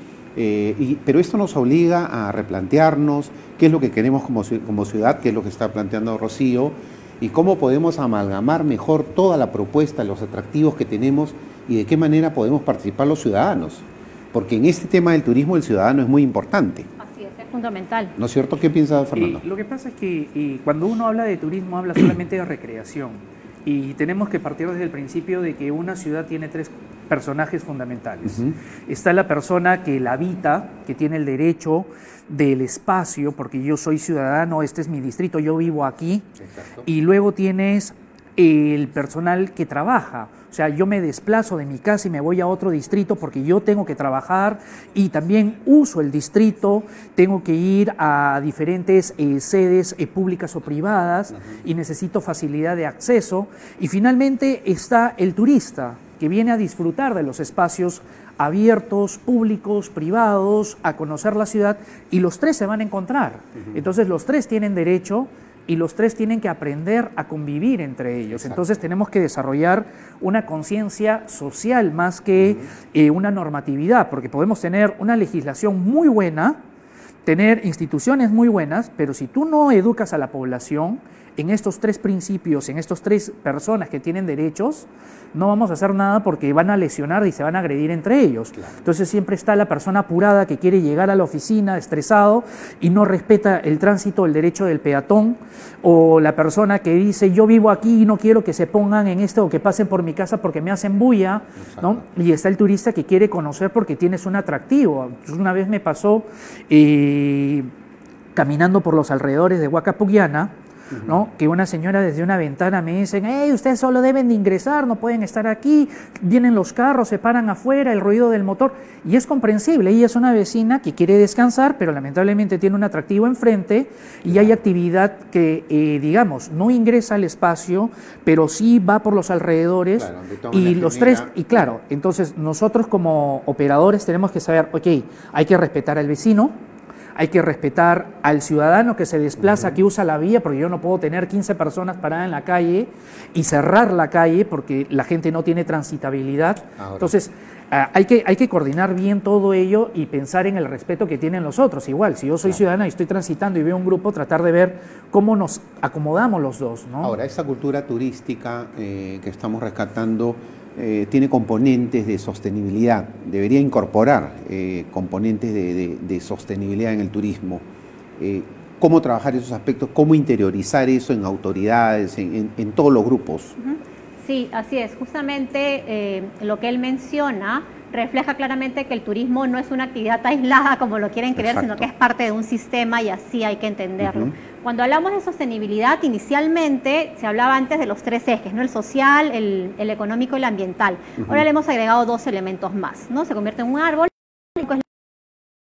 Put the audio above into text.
Eh, pero esto nos obliga a replantearnos qué es lo que queremos como, como ciudad, qué es lo que está planteando Rocío, y cómo podemos amalgamar mejor toda la propuesta, los atractivos que tenemos y de qué manera podemos participar los ciudadanos. Porque en este tema del turismo el ciudadano es muy importante. Así es, fundamental. ¿No es cierto? ¿Qué piensa Fernando? lo que pasa es que cuando uno habla de turismo habla solamente de recreación y tenemos que partir desde el principio de que una ciudad tiene tres personajes fundamentales. Está la persona que la habita, que tiene el derecho del espacio, porque yo soy ciudadano, este es mi distrito, yo vivo aquí. Y luego tienes el personal que trabaja. O sea, yo me desplazo de mi casa y me voy a otro distrito porque yo tengo que trabajar y también uso el distrito, tengo que ir a diferentes eh, sedes eh, públicas o privadas y necesito facilidad de acceso. Y finalmente está el turista que viene a disfrutar de los espacios abiertos, públicos, privados, a conocer la ciudad y los tres se van a encontrar. Entonces los tres tienen derecho y los tres tienen que aprender a convivir entre ellos. Entonces tenemos que desarrollar una conciencia social más que eh, una normatividad, porque podemos tener una legislación muy buena, tener instituciones muy buenas, pero si tú no educas a la población, en estos tres principios, en estas tres personas que tienen derechos, no vamos a hacer nada porque van a lesionar y se van a agredir entre ellos. Entonces siempre está la persona apurada que quiere llegar a la oficina estresado y no respeta el tránsito, el derecho del peatón, o la persona que dice yo vivo aquí y no quiero que se pongan en esto o que pasen por mi casa porque me hacen bulla, ¿no? Y está el turista que quiere conocer porque tienes un atractivo. una vez me pasó eh, caminando por los alrededores de ¿no? Que una señora desde una ventana me dice, hey, ustedes solo deben de ingresar, no pueden estar aquí, vienen los carros, se paran afuera, el ruido del motor, y es comprensible, ella es una vecina que quiere descansar, pero lamentablemente tiene un atractivo enfrente y hay actividad que, eh, digamos, no ingresa al espacio, pero sí va por los alrededores y los tres, y claro, entonces nosotros como operadores tenemos que saber, ok, hay que respetar al vecino, hay que respetar al ciudadano que se desplaza, que usa la vía, porque yo no puedo tener 15 personas paradas en la calle y cerrar la calle porque la gente no tiene transitabilidad. Entonces, ah, hay, que, hay que coordinar bien todo ello y pensar en el respeto que tienen los otros. Igual, si yo soy ciudadana y estoy transitando y veo un grupo, tratar de ver cómo nos acomodamos los dos. ¿no? Ahora, esa cultura turística eh, que estamos rescatando eh, tiene componentes de sostenibilidad, debería incorporar eh, componentes de, sostenibilidad en el turismo. Eh, ¿Cómo trabajar esos aspectos? ¿Cómo interiorizar eso en autoridades, en, todos los grupos? Sí, así es. Justamente lo que él menciona refleja claramente que el turismo no es una actividad aislada como lo quieren creer, sino que es parte de un sistema y así hay que entenderlo. Cuando hablamos de sostenibilidad, inicialmente se hablaba antes de los tres ejes, ¿no? el social, el, económico y el ambiental. Ahora le hemos agregado dos elementos más. ¿no? Se convierte en un árbol,